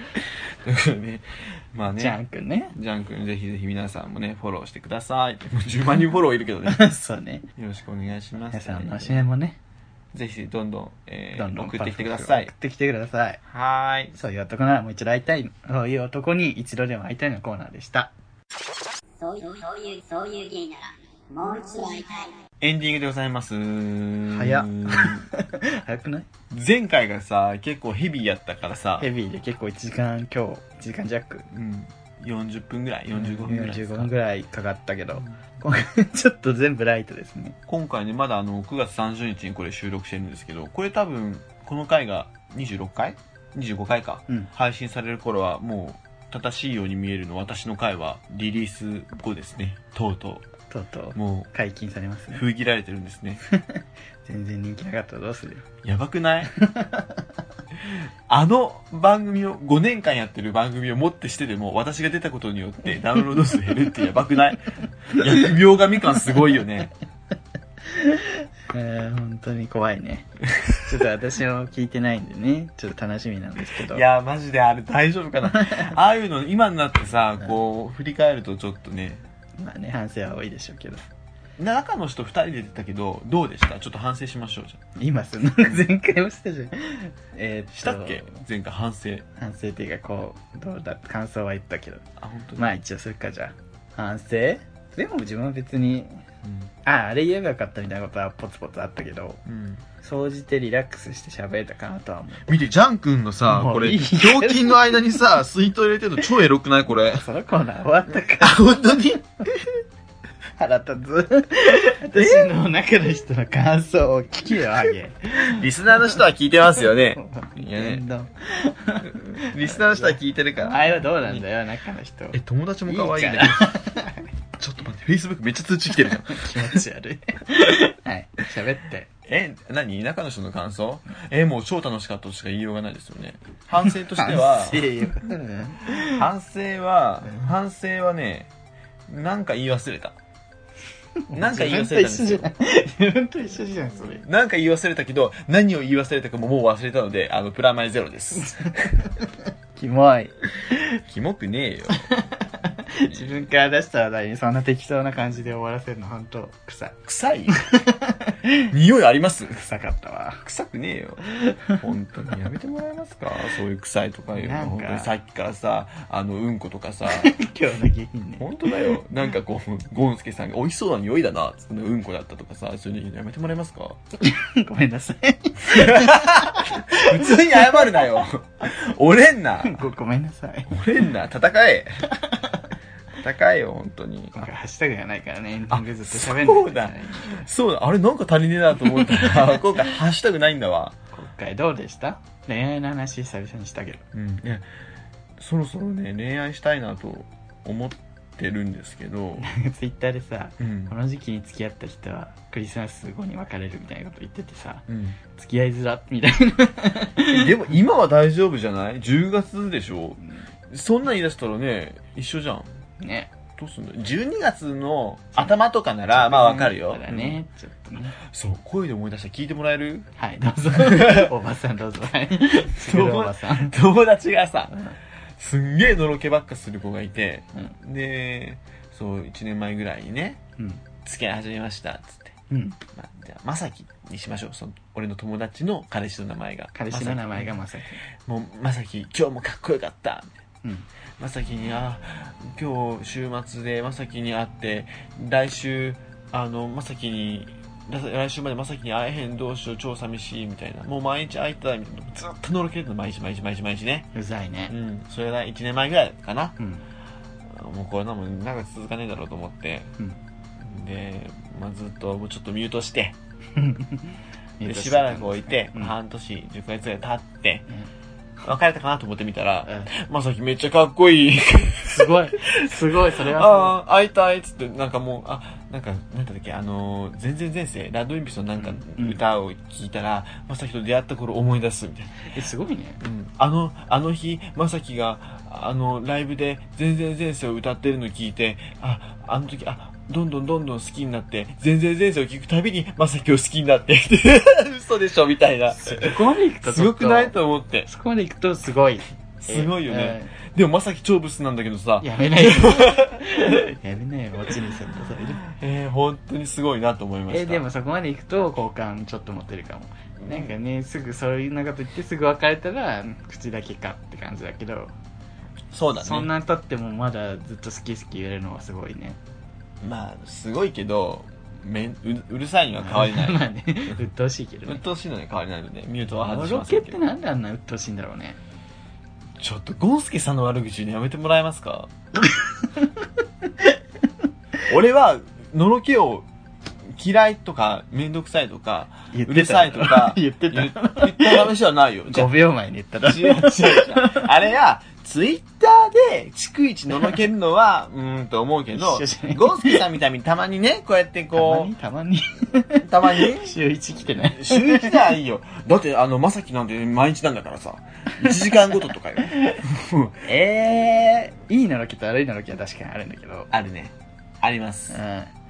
ということで ね、まあね。ジャン君ね。ジャン君、ぜひぜひ皆さんもね、フォローしてください。もう10万人フォローいるけどね。そうね。よろしくお願いしま皆す。さんの支援もね、ぜひ、どんどん、えーどんどん送ってきてください送っ。てきてください。はーい。そういう男ならもう一度会いたい。そういう男に一度でも会いたいのコーナーでした。そういう、そういう、そういう芸なら、もう一度会いたい。エンディングでございます。早っ 早くない前回がさ、結構ヘビーやったからさ、ヘビーで結構1時間今日、1時間弱。うん、40分ぐらい、45分ぐらいです45か。分ぐらいかかったけど、今回ちょっと全部ライトですね。今回ね、まだあの、9月30日にこれ収録してるんですけど、これ多分、この回が26回 ?25 回か。うん。配信される頃はもう正しいように見えるの私の回はリリース後ですねとうととうとうもう解禁されますうね。封切られてるんですね全然人気なかったらどうするやばくないあの番組を5年間やってる番組をもってしてでも私が出たことによってダウンロード数減るってやばくない疫病神感すごいよねえー、本当に怖い ね。ちょっと私も聞いてないんでね、ちょっと楽しみなんですけど。いやマジであれ大丈夫かなああいうの今になってさこう振り返るとちょっとねまあね、反省は多いでしょうけど。中の人2人で出たけどどうでしたちょっと反省しましょうじゃあ今すんの前回もしたじゃん。 えーとしたっけ前回反省反省っていうか、こう、どうだ、感想は言ったけど。あ本当にまあ一応するか、じゃあ。反省でも自分は別に、うんあ、あれ言えばよかったみたいなことはポツポツあったけど、うん総じてリラックスして喋れたかなとは思う。見て、ジャン君のさもう、こいれ、い胸筋の間にさ、水筒入れてるの超エロくないこれ。そのコーナー終わったか。あ、本当に腹立つ。私の中の人の感想を聞きよ、あげ。リスナーの人は聞いてますよね。いやね言動リスナーの人は聞いてるかおら。前はどうなんだよ、中の人。え、友達も可愛いいねいか。 ちょっと待って、Facebook めっちゃ通知来てるじゃん。気持ち 悪い。はい、喋って。え、何田舎の人の感想え、もう超楽しかったとしか言いようがないですよね。反省としては、は、反省は、反省はね、なんか言い忘れた。なんか言い忘れたんですよ。自分と一緒じゃん、それ。なんか言い忘れたけど、何を言い忘れたかももう忘れたので、あの、プラマイゼロ です。キモい。キモくねえよ。自分から出した話題にそんな適当な感じで終わらせるの、本当臭い。臭い匂いあります臭かったわ。臭くねえよ。本当にやめてもらえますかそういう臭いとかいうなんかの。本当にさっきからさ、あの、うんこと かさ、今日の下品ね。本当だよ。なんかこう、ゴンスケさんが美味しそうな匂いだな、つってうんこだったとかさ、そういうのやめてもらえますか ごめんなさい。普通に謝るなよ。折れんな。ご ごめんなさい。折れんな。戦 え。戦えよ、本当に。今回ハッシュタグがないからね、エンディングずっと喋んないそうだ。そうだ、あれなんか足りねえなと思った ら、今回ハッシュタグないんだわ。今回どうでした恋愛の話久々にしたけど。うん。いや、そろそろね、恋愛したいなと思ってるんですけ ど、ツイッターでさ、うんこ。の時期に付き合った人はクリスマス後に別れるみたいなこと言っててさ、うん、付き合いづらみたいな。でも今は大丈夫じゃない ?10 月でしょそんなん言い出したらね、一緒じゃん。ね。どうすんの ?12 月の頭とかなら、まあわかるよだ。からね、ちょっとね。うんそう、声で思い出した聞いてもらえるはい、どう ぞ。おばさんどうぞ。はい。どうもおばさん。友達がさうん、すんげえのろけばっかする子がいて、うで、そう、1年前ぐらいにね、うん。付き合い始めました、つって。うん。まあ、じゃあ、まさきにしましょう。その、俺の友達の彼氏の名前が。彼氏の名前がまさき。まさき。もう、まさき、今日もかっこよかった。うんまさきにあ今日週末でまさきに会って来週あのまさきにら来週までまさきに会えへんどうしよう超寂しいみたいなもう毎日会いたいみたいなずっとのろけるの毎日毎日毎日毎日ねうざいうね。んそれが1年前ぐらいかなうん。もうこれなもん長く続かねえだろうと思って、で、まあ、ずっともうちょっとミュートしてでしばらく置いて、うん半年10ヶ月ぐらい経ってうん別れたかなと思ってみたら、うんまさきめっちゃかっこいい。すごい。すごい、それはああ、会いたいっつって、なんかもう、あ、なんか、なんだったっけ、あのー、全然前世、ラッドインピスのなんかうん歌を聴いたら、まさきと出会った頃思い出すみたいな。すごい。え、すごいね。うん。あの、あの日、まさきが、あの、ライブで全然前世を歌ってるの聞いて、あ、あの時、あ、どんどんどんどん好きになって、全然前世を聞くたびに、まさきを好きになって、 嘘でしょみたいな。そすこまで行くと、ごくないちょっと思ってと。そこまで行くと、すごい。すごいよね。え。でもまさき超ブスなんだけどさうん、やめないよ。 やめないよ、落ちにするとそれで。えー、本当にすごいなと思いました。え、でもそこまで行くと、好感ちょっと持てるかも。なんかね、すぐそういうなこと言ってすぐ別れたら、口だけかって感じだけど、そうだね。そんなに経ってもまだずっと好き好き言えるのはすごいね。まあ、すごいけど、めんううるさいには変わり なまあい。ね、鬱陶しいけど鬱ね。陶しいのには変わりないので、ミュートはモ外しロまケせっんけてど。なんであんな鬱陶しいんだろうね。ちょっと、ゴンスケさんの悪口言うのやめてもらえま すか俺は、のろけを嫌いとか、めんどくさいとか、言ってた、うるさいとか 言ってた言言った話はないよ。じゃ5秒前に言ったら。違う違う違う。あれは、ツイッターで、逐一ののけるのは、うーんと思うけど一緒じゃない、ゴンスケさんみたいにたまにね、こうやってたまこにたまにう、たまに、週1来てない。週1ではいいよ。だって、あの、まさきなんて毎日なんだからさ、1時間ごととかよ。えー、いいのろけと悪いのろけは確かにあるんだけど。あるね。ありまうすん。。